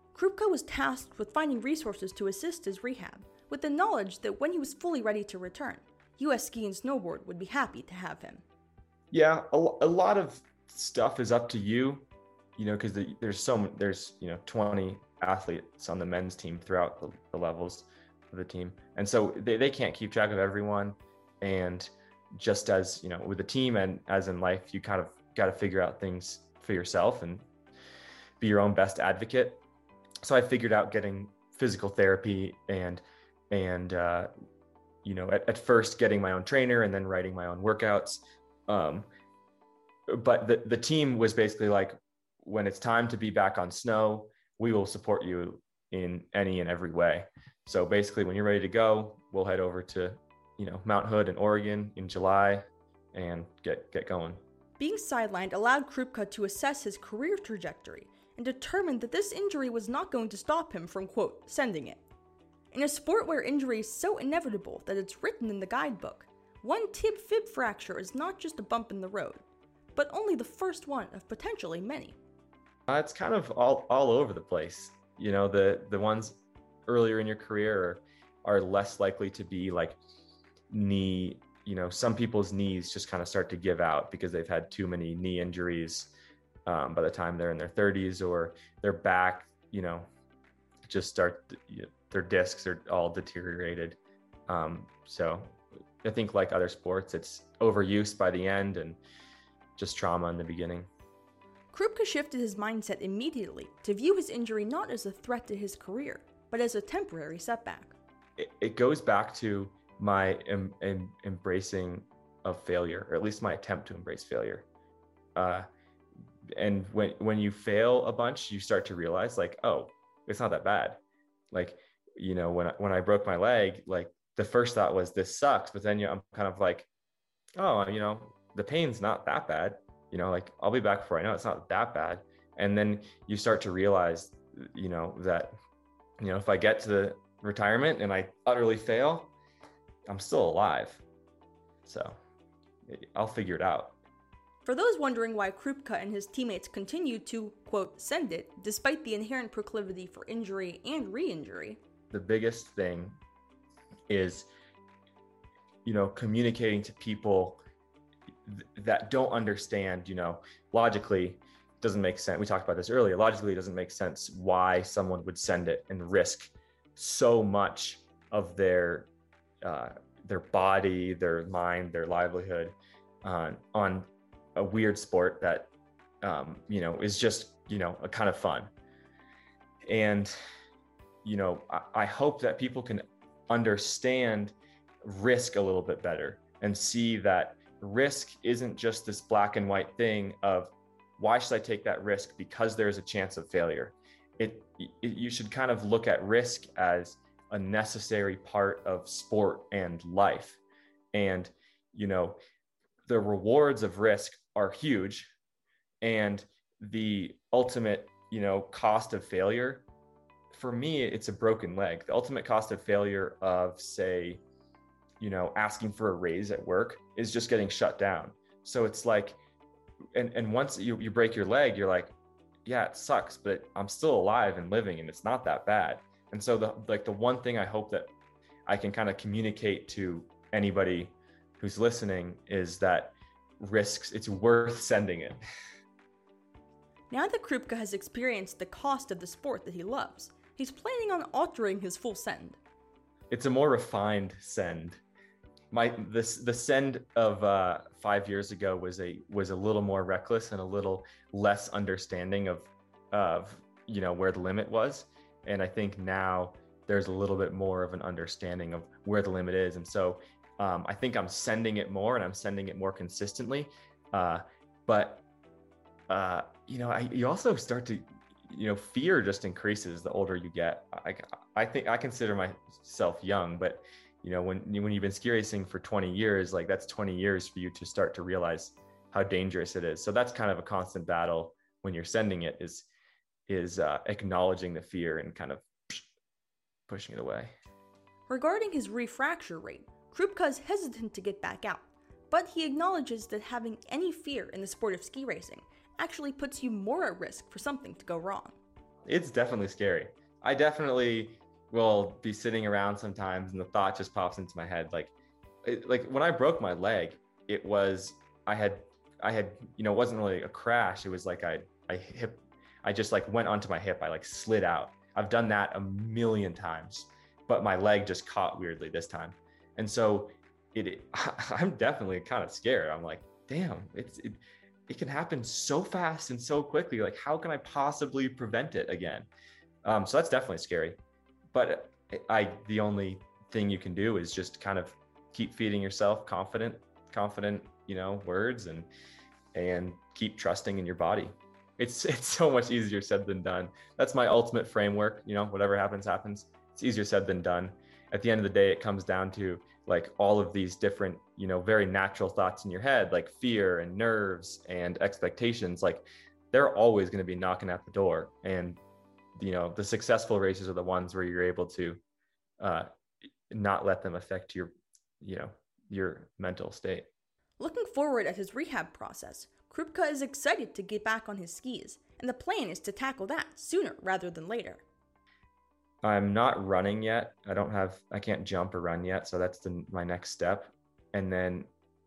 Krupka was tasked with finding resources to assist his rehab, with the knowledge that when he was fully ready to return, US Ski and Snowboard would be happy to have him. Yeah, a, a lot of stuff is up to you, you know, because the, there's so there's you know 20 athletes on the men's team throughout the, the levels of the team, and so they, they can't keep track of everyone, and just as you know with the team and as in life, you kind of got to figure out things for yourself and be your own best advocate. So I figured out getting physical therapy and and uh, you know at, at, first getting my own trainer and then writing my own workouts. Um, but the, the team was basically like when it's time to be back on snow we will support you in any and every way. So basically when you're ready to go we'll head over to you know mount hood in oregon in july and get get going. Being sidelined allowed krupka to assess his career trajectory and determined that this injury was not going to stop him from quote sending it. In a sport where injury is so inevitable that it's written in the guidebook, one tib fib fracture is not just a bump in the road, but only the first one of potentially many. Uh, it's kind of all, all over the place. You know, the, the ones earlier in your career are, are less likely to be like knee, you know, some people's knees just kind of start to give out because they've had too many knee injuries um, by the time they're in their 30s or their back, you know, just start you know, their discs are all deteriorated. Um, so I think like other sports, it's overuse by the end and just trauma in the beginning. Krupka shifted his mindset immediately to view his injury not as a threat to his career, but as a temporary setback. It, it goes back to my em, em, embracing of failure, or at least my attempt to embrace failure. Uh, and when when you fail a bunch, you start to realize like, oh, it's not that bad. Like you know, when when I broke my leg, like the first thought was this sucks, but then you know, I'm kind of like, oh, you know, the pain's not that bad. You know, like I'll be back before I know it's not that bad. And then you start to realize, you know, that you know, if I get to the retirement and I utterly fail, I'm still alive. So I'll figure it out. For those wondering why Krupka and his teammates continued to, quote, send it, despite the inherent proclivity for injury and re injury, the biggest thing is you know communicating to people th- that don't understand you know logically doesn't make sense we talked about this earlier logically it doesn't make sense why someone would send it and risk so much of their uh, their body their mind their livelihood uh, on a weird sport that um, you know is just you know a kind of fun. And you know, I, I hope that people can understand risk a little bit better and see that risk isn't just this black and white thing of why should I take that risk because there's a chance of failure. It, it, you should kind of look at risk as a necessary part of sport and life. And you know, the rewards of risk are huge and the ultimate, you know, cost of failure for me, it's a broken leg. The ultimate cost of failure of, say, you know, asking for a raise at work is just getting shut down. So it's like, and, and once you, you break your leg, you're like, yeah, it sucks, but I'm still alive and living and it's not that bad. And so the like the one thing I hope that I can kind of communicate to anybody who's listening is that risks, it's worth sending it. Now that Krupka has experienced the cost of the sport that he loves, he's planning on altering his full send. It's a more refined send. My this the send of uh, five years ago was a was a little more reckless and a little less understanding of of you know where the limit was, and I think now there's a little bit more of an understanding of where the limit is, and so um, I think I'm sending it more and I'm sending it more consistently. Uh, but uh, you know, I, you also start to you know fear just increases the older you get. I i think i consider myself young but you know, when when you've been ski racing for 20 years, like that's 20 years for you to start to realize how dangerous it is. So that's kind of a constant battle when you're sending it is is uh, acknowledging the fear and kind of pushing it away. Regarding his refracture rate, Krupka is hesitant to get back out, but he acknowledges that having any fear in the sport of ski racing actually puts you more at risk for something to go wrong. It's definitely scary. I definitely will be sitting around sometimes and the thought just pops into my head like it, like when I broke my leg, it was I had I had you know it wasn't really a crash. It was like I I hip I just like went onto my hip. I like slid out. I've done that a million times, but my leg just caught weirdly this time. And so it, I'm definitely kind of scared. I'm like, damn, it's it, it can happen so fast and so quickly. Like, how can I possibly prevent it again? Um, so that's definitely scary. But I, the only thing you can do is just kind of keep feeding yourself confident, confident, you know, words and and keep trusting in your body. It's it's so much easier said than done. That's my ultimate framework. You know, whatever happens, happens. It's easier said than done. At the end of the day, it comes down to like all of these different, you know, very natural thoughts in your head, like fear and nerves and expectations. Like they're always going to be knocking at the door. And you know, the successful races are the ones where you're able to uh, not let them affect your, you know, your mental state. Looking forward at his rehab process, Krupka is excited to get back on his skis, and the plan is to tackle that sooner rather than later. I'm not running yet. I don't have, I can't jump or run yet. So that's the, my next step. And then